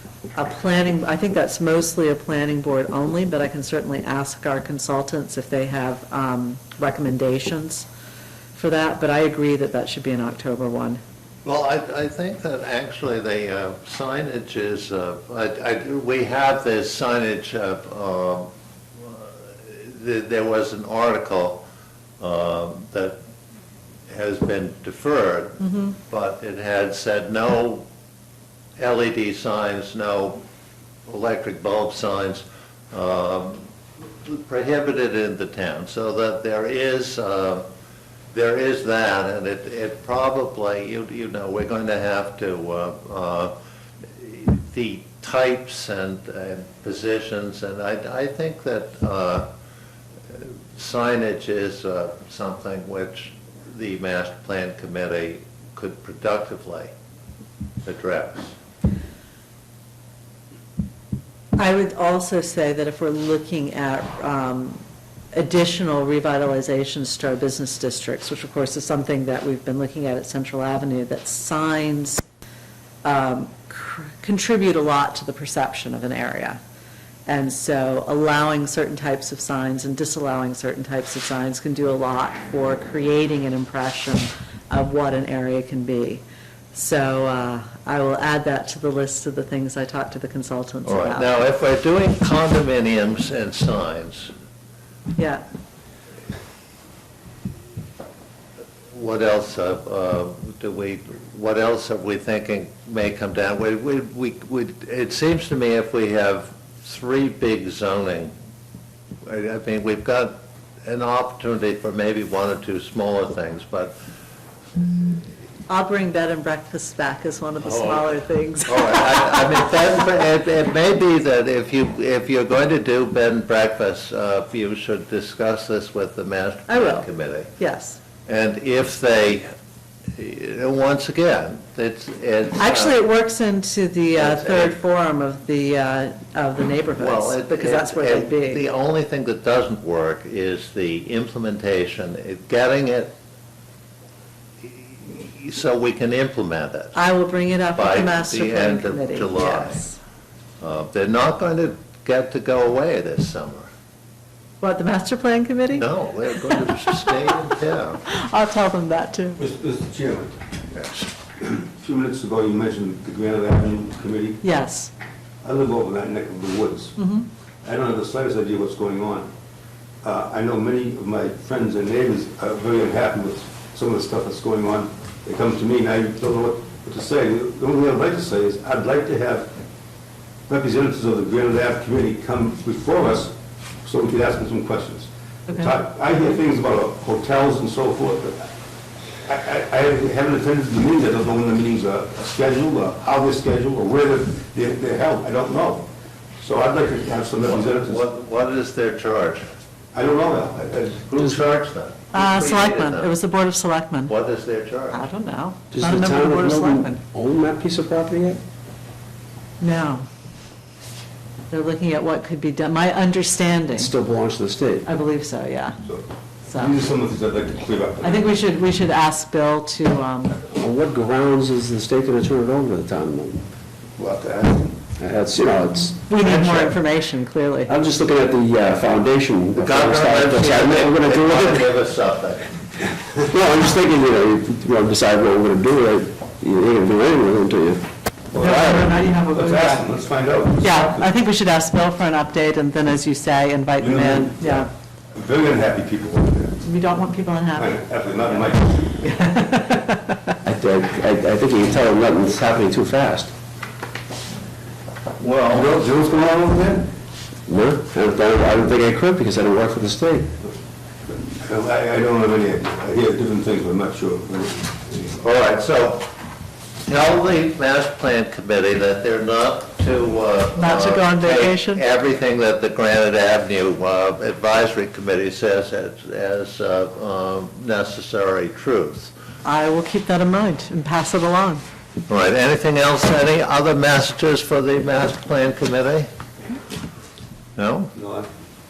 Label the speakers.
Speaker 1: a planning, I think that's mostly a planning board only, but I can certainly ask our consultants if they have um, recommendations for that, but I agree that that should be an October one.
Speaker 2: Well, I, I think that actually the uh, signage is, uh, I, I, we have this signage of, um, uh, th- there was an article, um, that has been deferred, but it had said no LED signs, no electric bulb signs, um, prohibited in the town, so that there is, uh, there is that, and it, it probably, you, you know, we're going to have to, uh, uh, the types and, and positions, and I, I think that uh, signage is uh, something which the master plan committee could productively address.
Speaker 1: I would also say that if we're looking at um, additional revitalizations to our business districts, which of course is something that we've been looking at at Central Avenue, that signs um, cr- contribute a lot to the perception of an area. And so allowing certain types of signs and disallowing certain types of signs can do a lot for creating an impression of what an area can be. So uh, I will add that to the list of the things I talked to the consultants
Speaker 2: All
Speaker 1: about.
Speaker 2: right, now, if we're doing condominiums and signs,
Speaker 1: Yeah,
Speaker 2: what else uh, uh, do we, what else are we thinking may come down? We, we, we, we- it seems to me if we have three big zoning, I I mean, we've got an opportunity for maybe one or two smaller things, but,
Speaker 1: I'll bring bed and breakfast back as one of the
Speaker 2: Oh,
Speaker 1: smaller things.
Speaker 2: all right, I I mean, bed and bre- it, it may be that if you, if you're going to do bed and breakfast, uh, you should discuss this with the master
Speaker 1: I will.
Speaker 2: plan committee.
Speaker 1: Yes.
Speaker 2: And if they, eh, once again, it's, it's. uh,
Speaker 1: Actually, it works into the uh,
Speaker 2: That's
Speaker 1: third
Speaker 2: it.
Speaker 1: forum of the, uh, of the
Speaker 2: Well,
Speaker 1: neighborhoods,
Speaker 2: it-
Speaker 1: because that's where
Speaker 2: it-
Speaker 1: they'd
Speaker 2: it- The
Speaker 1: be.
Speaker 2: only thing that doesn't work is the implementation, it- getting it so we can implement it.
Speaker 1: I will bring it up with
Speaker 2: By
Speaker 1: the master
Speaker 2: the
Speaker 1: plan
Speaker 2: end of
Speaker 1: committee.
Speaker 2: July.
Speaker 1: Yes.
Speaker 2: Uh, They're not going to get to go away this summer.
Speaker 1: What, the master plan committee?
Speaker 2: No, they're going to stay in town.
Speaker 1: I'll tell them that, too.
Speaker 3: Mr. Chairman, a few minutes ago, you mentioned the Granite Avenue Committee.
Speaker 1: Yes. Uh,
Speaker 3: I live over that neck of the woods. I don't have the slightest idea what's going on. Uh, I know many of my friends and neighbors are very unhappy with some of the stuff that's going on. They come to me, and I don't know what what to say. The only thing I'd like to say is, I'd like to have representatives of the Granite Ave community come before us so we could ask them some questions.
Speaker 1: Okay.
Speaker 3: I I hear things about hotels and so forth, but I I- I haven't attended the meetings, I don't know when the meetings are scheduled, or how they're scheduled, or where they're- they're they're held, I don't know. So I'd like to have some representatives.
Speaker 2: What, what is their charge?
Speaker 3: I don't know that. I- I-
Speaker 2: Who charged them? Who
Speaker 1: Uh,
Speaker 2: created
Speaker 1: Selectmen,
Speaker 2: them?
Speaker 1: it was the Board of Selectmen.
Speaker 2: What is their charge?
Speaker 1: I don't know.
Speaker 4: Does
Speaker 1: Not a
Speaker 4: the
Speaker 1: member
Speaker 4: town
Speaker 1: the Board
Speaker 4: of
Speaker 1: of
Speaker 4: Milton
Speaker 1: Selectmen.
Speaker 4: own that piece of property yet?
Speaker 1: No. They're looking at what could be done, my understanding.
Speaker 4: It still belongs to the state.
Speaker 1: I believe so, yeah.
Speaker 3: so
Speaker 1: So-
Speaker 3: These are some of the things I'd like to clear up.
Speaker 1: I think we should, we should ask Bill to, um,
Speaker 4: On what grounds is the state going to turn it over to the town of Milton?
Speaker 3: We'll have to ask them.
Speaker 4: That's, you know, it's,
Speaker 1: we need more information, clearly.
Speaker 4: I'm just looking at the uh, foundation.
Speaker 2: The governor lives here,
Speaker 4: I know
Speaker 2: they
Speaker 4: we're gonna do
Speaker 2: they wanna
Speaker 4: it.
Speaker 2: give us something.
Speaker 4: No, I'm just thinking, you know, if you wanna decide what we're going to do, right, you ain't going to do anything until you,
Speaker 1: No, no, no, you have a-
Speaker 3: Let's ask them, let's find out. Let's
Speaker 1: Yeah,
Speaker 3: talk to
Speaker 1: I
Speaker 3: them.
Speaker 1: think we should ask Bill for an update, and then, as you say, invite them in. Yeah,
Speaker 3: Very unhappy people over there.
Speaker 1: we don't want people unhappy.
Speaker 3: Actually, not in my district.
Speaker 4: I think, I I think you can tell them nothing's happening too fast.
Speaker 2: Well.
Speaker 3: You know you know what's going on over there?
Speaker 4: No, I don't, I don't think I could because I don't work for the state.
Speaker 3: I I don't have any, idea. I hear different things, but I'm not sure.
Speaker 2: All right, so tell the master plan committee that they're not to... uh,
Speaker 1: Not to go on
Speaker 2: uh, take
Speaker 1: vacation?
Speaker 2: Everything that the Granite Avenue uh, Advisory Committee says as- as uh, um, necessary truth.
Speaker 1: I will keep that in mind and pass it along.
Speaker 2: All right, anything else, any other messages for the master plan committee? No?
Speaker 3: No, I